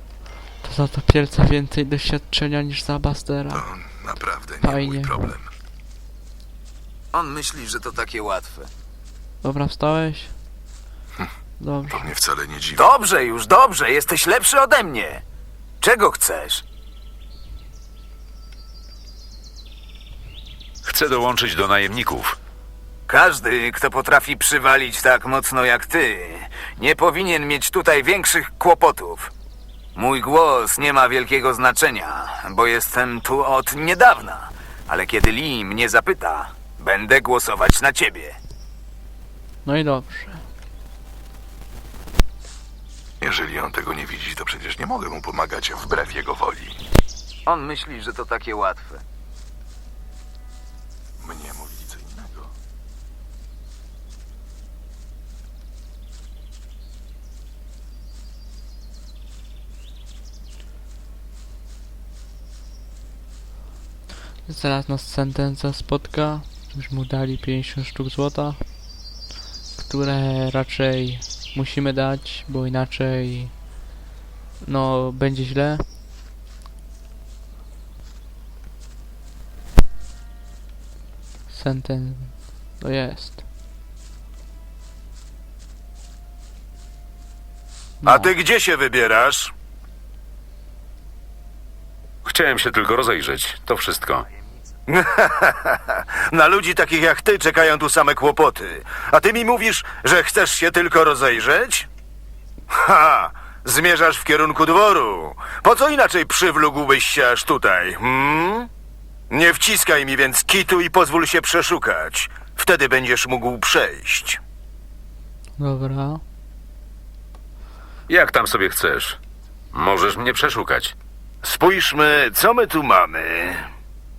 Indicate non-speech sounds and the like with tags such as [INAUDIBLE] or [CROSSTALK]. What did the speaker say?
To za topielca więcej doświadczenia niż za Bastera. Naprawdę nie Fajnie. mój problem. On myśli, że to takie łatwe. Dobra, wstałeś? Dobrze. mnie wcale nie dziwi. Dobrze już, dobrze, jesteś lepszy ode mnie. Czego chcesz? Chcę dołączyć do najemników. Każdy, kto potrafi przywalić tak mocno jak ty, nie powinien mieć tutaj większych kłopotów. Mój głos nie ma wielkiego znaczenia, bo jestem tu od niedawna, ale kiedy Lee mnie zapyta, będę głosować na ciebie. No i dobrze. Jeżeli on tego nie widzi, to przecież nie mogę mu pomagać wbrew jego woli. On myśli, że to takie łatwe. Mnie mówili co innego. Zaraz nas sentencja spotka. Już mu dali 50 sztuk złota. Które raczej musimy dać, bo inaczej no będzie źle. Senten... To jest. No. A ty gdzie się wybierasz? Chciałem się tylko rozejrzeć. To wszystko. [LAUGHS] Na ludzi takich jak ty czekają tu same kłopoty. A ty mi mówisz, że chcesz się tylko rozejrzeć? Ha! Zmierzasz w kierunku dworu. Po co inaczej przywlókłbyś się aż tutaj, hmm? Nie wciskaj mi więc kitu i pozwól się przeszukać. Wtedy będziesz mógł przejść. Dobra. Jak tam sobie chcesz? Możesz mnie przeszukać. Spójrzmy, co my tu mamy.